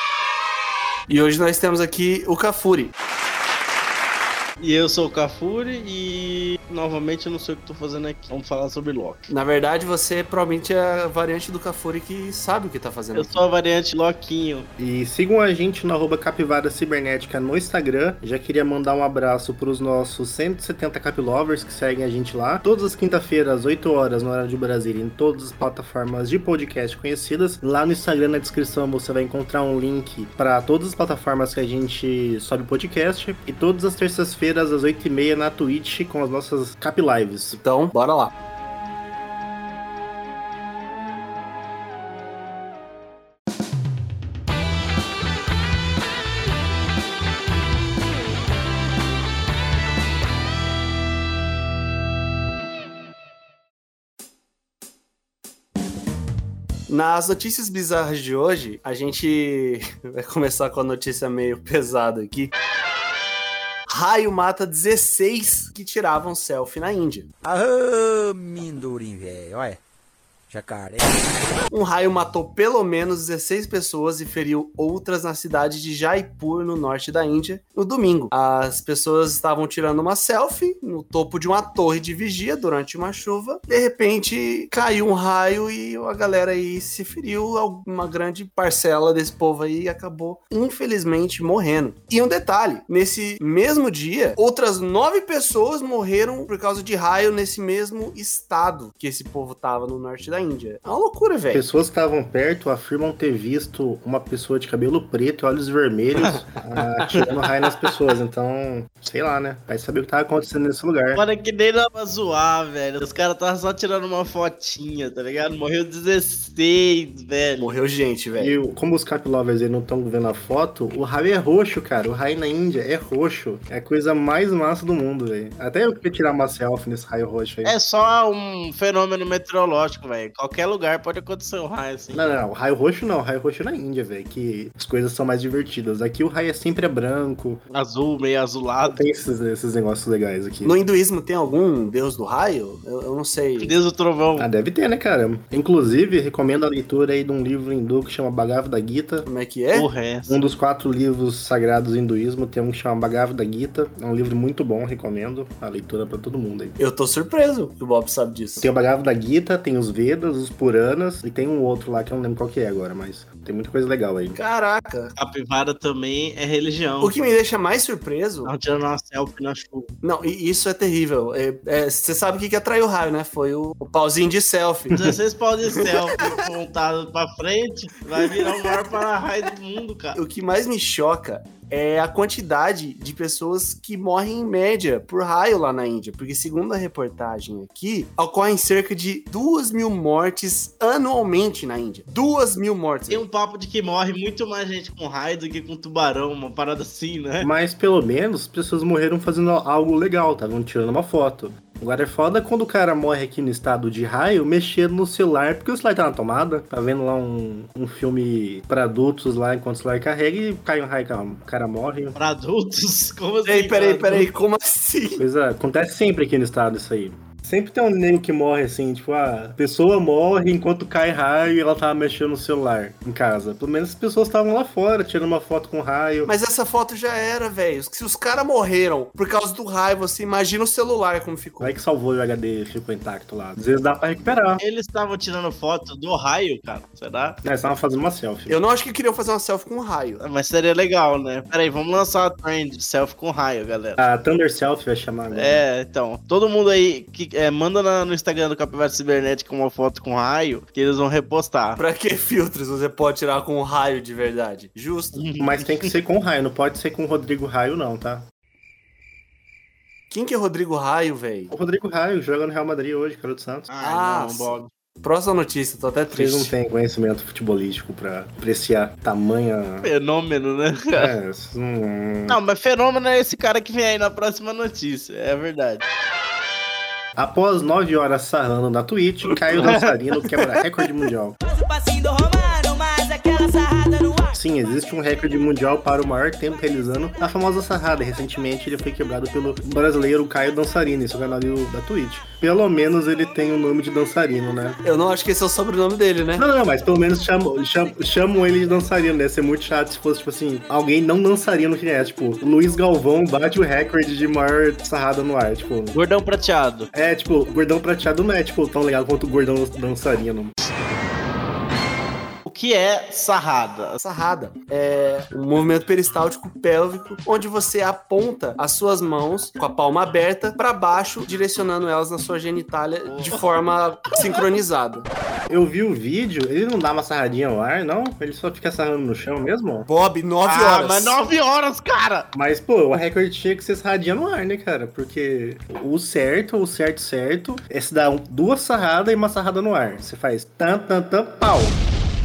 E hoje nós temos aqui o Cafuri. E eu sou o Cafuri e novamente eu não sei o que tô fazendo aqui. Vamos falar sobre Loki. Na verdade, você provavelmente é a variante do Cafuri que sabe o que tá fazendo. Eu sou a variante Loquinho. E sigam a gente no arroba Capivara Cibernética no Instagram. Já queria mandar um abraço para os nossos 170 capilovers que seguem a gente lá. Todas as quintas-feiras, 8 horas, no horário de Brasília, em todas as plataformas de podcast conhecidas. Lá no Instagram, na descrição, você vai encontrar um link para todas as plataformas que a gente sobe podcast. E todas as terças-feiras, quintas-feiras às 8h30 na Twitch com as nossas Cap Lives. Então, bora lá. Nas notícias bizarras de hoje, a gente vai começar com a notícia meio pesada aqui raio mata 16 que tiravam selfie na Índia. Ah, mindurim, velho, olha. Jacaré. Um raio matou pelo menos 16 pessoas e feriu outras na cidade de Jaipur, no norte da Índia, no domingo. As pessoas estavam tirando uma selfie no topo de uma torre de vigia durante uma chuva. De repente, caiu um raio e a galera aí se feriu. Uma grande parcela desse povo aí acabou, infelizmente, morrendo. E um detalhe: nesse mesmo dia, outras nove pessoas morreram por causa de raio nesse mesmo estado que esse povo tava no norte da Índia. É uma loucura, velho. Pessoas que estavam perto afirmam ter visto uma pessoa de cabelo preto e olhos vermelhos ah, atirando raio nas pessoas. Então, sei lá, né? Vai saber o que tava acontecendo nesse lugar. Para que nem dá pra zoar, velho. Os caras estavam só tirando uma fotinha, tá ligado? Morreu 16, velho. Morreu gente, velho. E o- como os Cap Lovers aí não estão vendo a foto, o raio é roxo, cara. O raio na Índia é roxo. É a coisa mais massa do mundo, velho. Até eu queria tirar uma selfie nesse raio roxo aí. É só um fenômeno meteorológico, velho. Qualquer lugar pode acontecer um raio assim. Não, não, não, raio roxo não, raio roxo é na Índia, velho, que as coisas são mais divertidas. Aqui o raio é sempre é branco, Azul, meio azulado. tem esses, esses negócios legais aqui. No hinduísmo tem algum deus do raio? Eu, eu não sei. Deus do trovão. Ah, deve ter, né, cara? Inclusive, recomendo a leitura aí de um livro hindu que chama Bhagavad Gita. Como é que é? Porra, é essa. Um dos quatro livros sagrados do hinduísmo, tem um que chama Bhagavad Gita. É um livro muito bom, recomendo a leitura pra todo mundo aí. Eu tô surpreso que o Bob sabe disso. Tem o Bhagavad Gita, tem os Vedas, os Puranas, e tem um outro lá que eu não lembro qual que é agora, mas tem muita coisa legal aí. Caraca. Capivara também é religião. O que me deixa mais surpreso. Tava tirando uma selfie na chuva. Não, e isso é terrível. É- é, Você sabe o que, que atraiu o raio, né? Foi o, o pauzinho de selfie. 16 pau de selfie apontado pra frente vai virar o maior para-raio do mundo, cara. o que mais me choca é a quantidade de pessoas que morrem em média por raio lá na Índia. Porque, segundo a reportagem aqui, ocorrem cerca de 2 mil mortes anualmente na Índia. 2 mil mortes. Tem um papo de que morre muito mais gente com raio do que com tubarão, uma parada assim, né? Mas pelo menos as pessoas morreram fazendo algo legal, estavam tirando uma foto. Agora é foda quando o cara morre aqui no estado de raio mexendo no celular, porque o celular tá na tomada, tá vendo lá um, um filme pra adultos lá enquanto o celular carrega e cai um raio, cara, o cara morre. Pra adultos, como assim? Peraí, peraí, pra peraí, como assim? Coisa, é, acontece sempre aqui no estado isso aí. Sempre tem um nego que morre assim, tipo, ah, a pessoa morre enquanto cai raio e ela tava mexendo no celular em casa. Pelo menos as pessoas estavam lá fora tirando uma foto com raio. Mas essa foto já era, velho. Se os caras morreram por causa do raio, você imagina o celular como ficou. Vai que salvou e o HD ficou intacto lá. Às vezes dá pra recuperar. adultos? Eles estavam tirando foto do raio, cara, será? É, você tava fazendo uma selfie. Eu não acho que queriam fazer uma selfie com o raio. Ah, Mas seria legal, né? Peraí, vamos lançar a trend selfie com raio, galera. A Thunder Selfie vai chamar agora. É, então, todo mundo aí que é, manda na- no Instagram do Capivara Cibernética uma foto com raio, que eles vão repostar. Pra que filtros você pode tirar com o raio de verdade? Justo. Mas tem que ser com o Raio, não pode ser com o Rodrigo Raio, não, tá? Quem que é Rodrigo Raio, velho? O Rodrigo Raio joga no Real Madrid hoje, cara do Santos. Ah, Ah, não, Bob. Próxima notícia, tô até Vocês não triste. têm conhecimento futebolístico pra apreciar tamanha. Fenômeno, né? É, vocês não- Não, mas fenômeno é esse cara que vem aí na próxima notícia, é verdade. Após 9 horas sarrando na Twitch, Caio Dançarino quebra recorde mundial. Faz o passinho do Romano, mas aquela sarrada no ar. Sim, existe um recorde mundial para o maior tempo realizando a famosa sarrada. Recentemente ele foi quebrado pelo brasileiro Caio Dançarino, esse é o canal da Twitch. Pelo menos ele tem o nome de dançarino, né? Eu não acho que esse é o sobrenome dele, né? Não, não, mas pelo menos chamam, chamam, chamam ele de dançarino, né? Ia ser muito chato se fosse, tipo assim, alguém não dançarino que é. Tipo, Luiz Galvão bate o recorde de maior sarrada no ar, tipo. Gordão prateado. É, tipo, gordão prateado não é, tipo, tão legal quanto o gordão dançarino. O que é sarrada? Sarrada é um movimento peristáltico pélvico onde você aponta as suas mãos com a palma aberta para baixo, direcionando elas na sua genitália de forma sincronizada. Eu vi o vídeo, ele não dá uma sarradinha ao ar, não? Ele só fica sarrando no chão mesmo? Bob, nove ah, horas. mas 9 horas, cara! Mas, pô, o recorde tinha que ser sarradinha no ar, né, cara? Porque o certo, o certo, certo, é se dar um- duas sarradas e uma sarrada no ar. Você faz tan, tan, tan, pau.